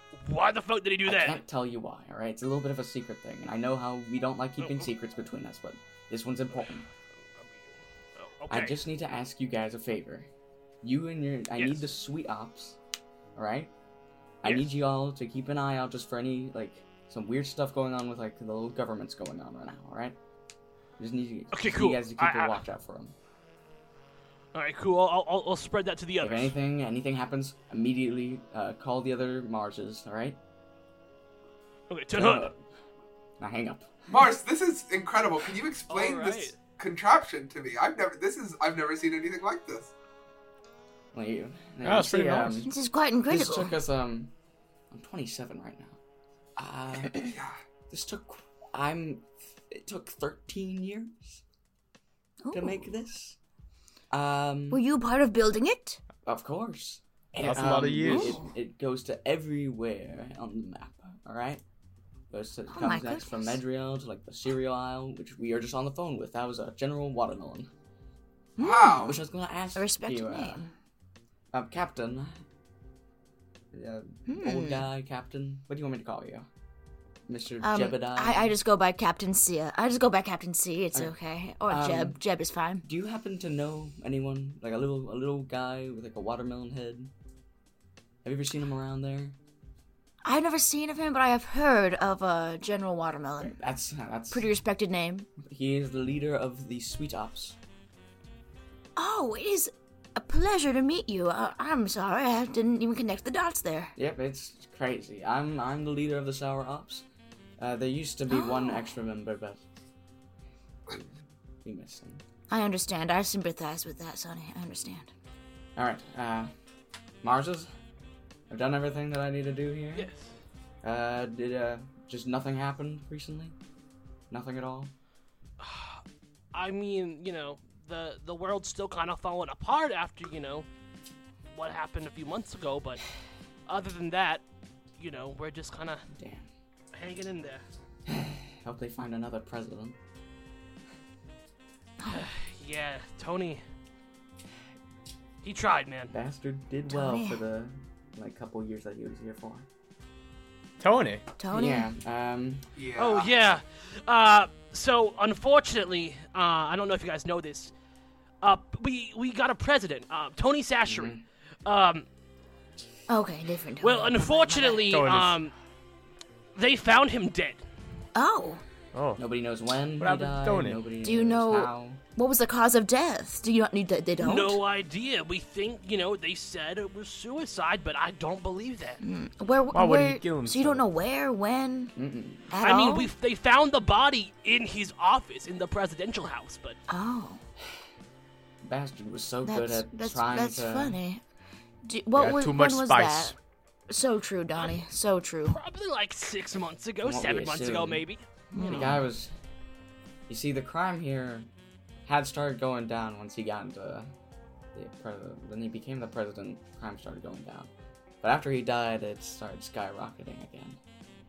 Why the fuck did he do I that? can't tell you why. All right. It's a little bit of a secret thing, and I know how we don't like keeping secrets between us, but this one's important. Oh, okay. I just need to ask you guys a favor. You and your, I Yes. need the sweet ops. All right. I Yes. need you all to keep an eye out just for any like some weird stuff going on with like the little governments going on right now. All right. Just need you, Okay, just need cool. you guys to keep I- I- a watch out for them. All right, cool. I'll, I'll, I'll spread that to the If others. anything, anything happens, immediately uh, call the other Marses. All right. Okay, turn Uh. on. Now hang up. Mars, this is incredible. Can you explain this Alright. contraption to me? I've never this is I've never seen anything like this. Like, you- Yeah, that's pretty um, nice. This is quite incredible. This took us um, I'm 27 right now. Uh, Yeah. this took I'm it took 13 years to make this. Um, Were you part of building it? of course. um, That's a lot of years. It, it goes to everywhere on the map. All right. Goes to, Oh my comes next from goodness. Medriel to like the cereal aisle, which we are just on the phone with. That was a General Watermelon. Wow. Which I was gonna ask A respected you, uh, name. uh, Captain. Uh, Hmm. Old guy, Captain. What do you want me to call you, Mister Um, Jebediah? I, I just go by Captain Sia. I just go by Captain C. It's Okay. okay. Or Um, Jeb. Jeb is fine. Do you happen to know anyone like a little a little guy with like a watermelon head? Have you ever seen him around there? I've never seen of him, but I have heard of uh, General Watermelon. That's that's Pretty respected name. He is the leader of the Sweet Ops. Oh, it is a pleasure to meet you. I, I'm sorry, I didn't even connect the dots there. Yep, it's crazy. I'm I'm the leader of the Sour Ops. Uh, there used to be one Oh. extra member, but we missed him. I understand. I sympathize with that, Sonny. I understand. All right, uh, Marses, I've done everything that I need to do here. Yes. Uh, did uh, just nothing happen recently? Nothing at all. I mean, you know, the the world's still kind of falling apart after you know what happened a few months ago. But other than that, you know, we're just kind of Damn. hanging in there. Hope they find another president. Yeah, Tony. He tried, man. Bastard did well Tony. for the like couple years that he was here for. Tony. Tony? Yeah. Um. Yeah. Oh yeah. Uh, so unfortunately, uh, I don't know if you guys know this. Uh, we we got a president, uh, Tony Sashery. Um, Okay, different Tony. well, unfortunately, Tony. um, they found him dead. Oh, Oh. Nobody knows when What he happened to died. Tony? Nobody Do you knows know- how. what was the cause of death? Do you not need that? They don't? No idea. We think you know they said it was suicide, but I don't believe that. Where, Why would he where, kill So you don't himself? know where, when, at I mean, all? we they found the body in his office in the presidential house, but Oh, Bastard was so good that's at that's trying that's to. funny. Do, what Yeah, was too much when was spice. that? So true, Donnie. So true. probably like six months ago, From what seven we months ago, assume. maybe. The guy was. You see, the crime here had started going down once he got into the president. When he became the president, crime started going down. But after he died, it started skyrocketing again.